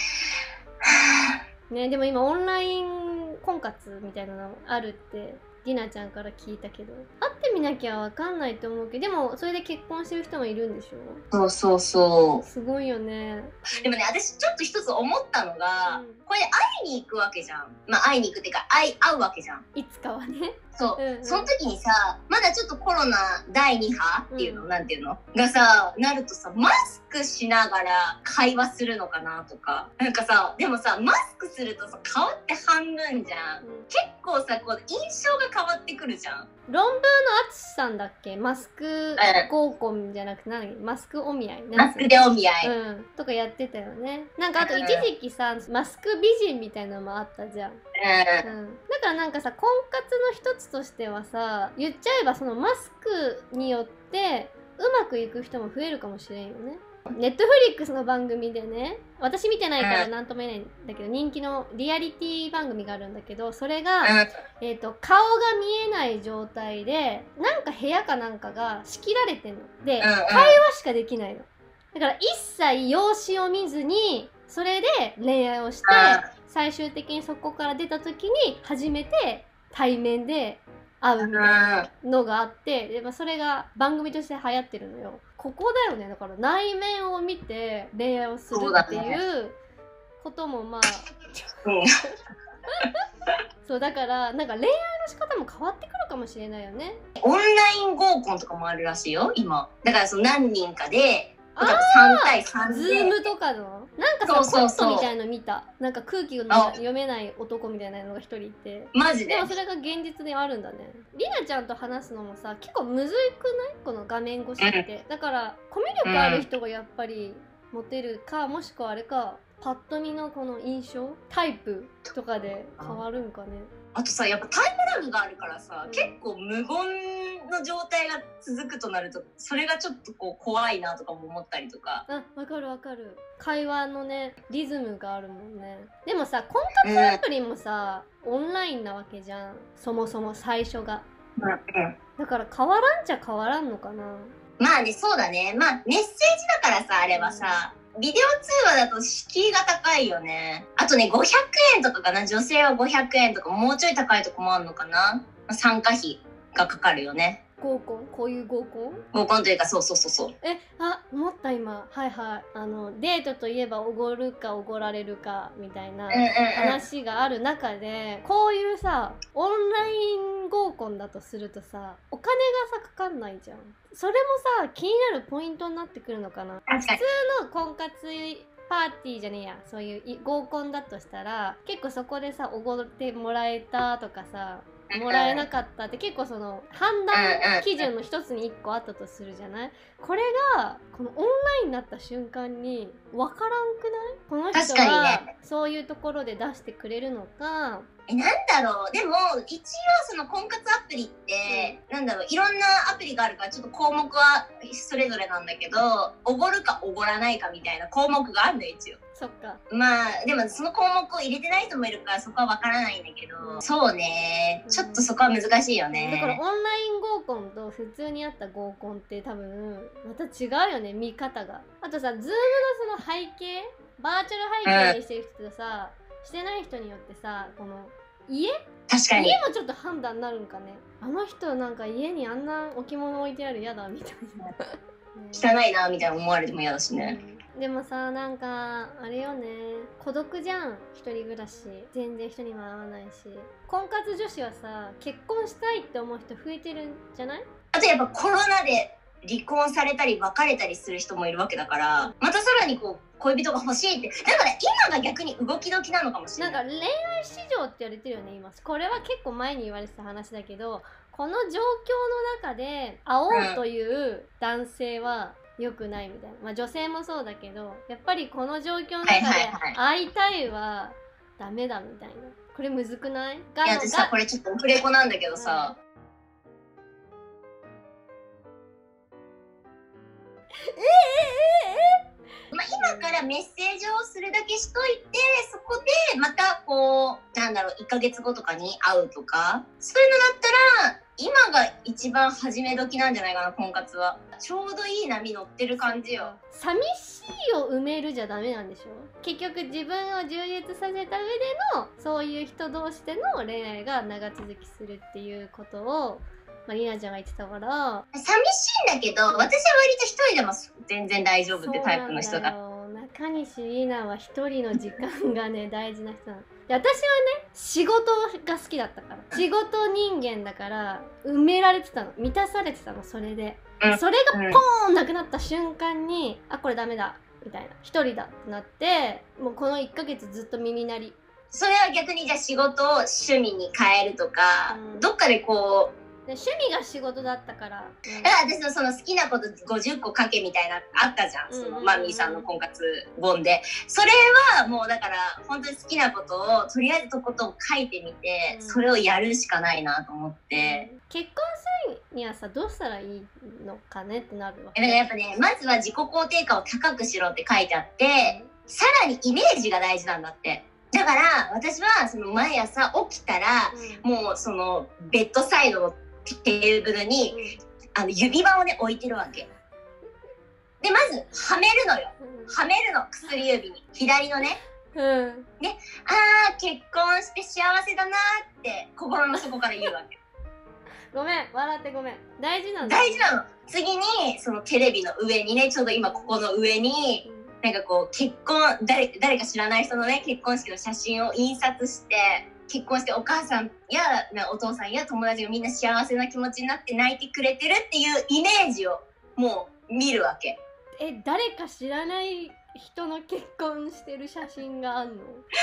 ねでも今オンライン婚活みたいなのあるってりなちゃんから聞いたけど。会ってみなきゃわかんないと思うけどでもそれで結婚してる人もいるんでしょ？そうそうそすごいよね。う。でもね、私ちょっと一つ思ったのが、うん。これ会いに行くわけじゃん。まあ会いに行くっていうか、会い、会うわけじゃん。いつかはね。そう。うんうん。その時にさ、まだちょっとコロナ第2波っていうの、うん。なんていうの？がさ、なるとさ、マスクしながら会話するのかなとか。なんかさ、でもさ、マスクするとさ、顔って半分じゃん。結構さ、こう、印象が変わってくるじゃん。論文のあつしさんだっけ？マスク合コンじゃなくて何マスクお見合い？マスクでお見合い。うん、とかやってたよね。なんかあとうん。一時期さマスク美人みたいなのもあったじゃん、うん、だからなんかさ婚活の一つとしてはさ言っちゃえばそのマスクによってうまくいく人も増えるかもしれんよねネットフリックスの番組でね私見てないから何とも言えないんだけど人気のリアリティ番組があるんだけどそれが、えー、と顔が見えない状態でなんか部屋かなんかが仕切られてんの。で、会話しかできないの。だから一切容姿を見ずにそれで恋愛をして最終的にそこから出た時に初めて対面で会うみたいなのがあってで、まあ、それが番組として流行ってるのよ。ここだよね。だから内面を見て恋愛をするっていうこともまあうんそうだ からなんか恋愛の仕方も変わってくるかもしれないよね。オンライン合コンとかもあるらしいよ、今。だからその何人かで、あー3対3で。ズームとかの？なんかさそうそうそうコントみたいの見た。なんか空気があ。読めない男みたいなのが一人いて。マジで？でもそれが現実にあるんだね。りなちゃんと話すのもさ結構むずいくない？この画面越しって、だからコミュ力ある人がやっぱりモテるか、もしくはあれかパッと見のこの印象タイプとかで変わるんかね。あとさやっぱタイムラグがあるからさ、うん結構無言の状態が続くとなるとそれがちょっとこう怖いなとかも思ったりとか。あわかるわかる。会話のねリズムがあるもんね。でもさ婚活アプリもさ、オンラインなわけじゃん。そもそも最初が。だから変わらんじゃ変わらんのかな。まあねそうだね。まあメッセージだからさあれはさ、ビデオ通話だと敷居が高いよね。あとね500円とかかな。女性は500円とかもうちょい高いとこもあるのかな。参加費がかかるよね。合コン？こういう合コン？合コンというかそうそうそうそう。えあ思った今。はいはい。あのデートといえばおごるかおごられるかみたいな話がある中でこういうさオンライン合コンだとするとさお金がさかかんないじゃん。それもさ気になるポイントになってくるのかな？確かに。普通の婚活パーティーじゃねえや。そういうい合コンだとしたら結構そこでさおごってもらえたとかさもらえなかったって結構その判断基準の一つに一個あったとするじゃない？これがこのオンラインになった瞬間に分からんくない？この人はね。そういうところで出してくれるのかえなんだろう？でも一応その婚活アプリって、なんだろういろんなアプリがあるからちょっと項目はそれぞれなんだけどおごるかおごらないかみたいな項目があるのよ一応。そっか。まあでもその項目を入れてない人もいるからそこはわからないんだけどそうね。ちょっとそこは難しいよね。だからオンライン合コンと普通にあった合コンって多分また違うよね見方が。あとさズームのその背景バーチャル背景にしてる人とさ、してない人によってさこの家？確かに。家もちょっと判断になるんかね。あの人なんか家にあんな置物置いてある嫌だみたいな、ね。汚いなみたいな思われても嫌だしね。うん。でもさなんかあれよね。孤独じゃん一人暮らし。全然人にも会わないし。婚活女子はさ結婚したいって思う人増えてるんじゃない？あとやっぱコロナで離婚されたり別れたりする人もいるわけだからまたさらにこう恋人が欲しいってだから今が逆に動き時なのかもしれない。なんか恋愛市場って言われてるよね今。これは結構前に言われてた話だけどこの状況の中で会おうという男性は良くないみたいな、まあ女性もそうだけどやっぱりこの状況の中で会いたいはダメだみたいな。これむずくない？がいや私さがこれちょっとオフレコなんだけどさ、まあ、今からメッセージをするだけしといてそこでまたこうなんだろう1ヶ月後とかに会うとかそういうのだったら今が一番始め時なんじゃないかな婚活は。ちょうどいい波乗ってる感じよ。寂しいを埋めるじゃダメなんでしょ？結局自分を充実させた上でのそういう人同士での恋愛が長続きするっていうことをまあ、りなちゃんが言ってたから。寂しいんだけど私は割と一人でも全然大丈夫ってタイプの人だ。中西里奈は一人の時間がね 大事な人なの。で私はね仕事が好きだったから。仕事人間だから埋められてたの。満たされてたのそれで、うん、それがポーンなくなった瞬間に、うん、あこれダメだみたいな。一人だってなってもうこの1ヶ月ずっと耳鳴り。それは逆にじゃあ仕事を趣味に変えるとか、うん、どっかでこう趣味が仕事だったから、うん、だから私のその好きなこと50個書けみたいなあったじゃん、そのマミーさんの婚活本で。それはもうだから本当に好きなことをとりあえずとことん書いてみて、うん、それをやるしかないなと思って、結婚するにはさどうしたらいいのかねってなるわけ。だからやっぱねまずは自己肯定感を高くしろって書いてあって、さらにイメージが大事なんだって。だから私はその毎朝起きたら、もうそのベッドサイドのテーブルに、あの指輪をね置いてるわけ。でまずはめるのよ。はめるの薬指に。左のね。うん、でああ結婚して幸せだなって心の底から言うわけ。ごめん笑ってごめん。大事なの。大事なの。次にそのテレビの上にねちょうど今ここの上に、なんかこう結婚誰誰か知らない人のね結婚式の写真を印刷して結婚してお母さんやお父さんや友達がみんな幸せな気持ちになって泣いてくれてるっていうイメージをもう見るわけ。え誰か知らない人の結婚してる写真があんの？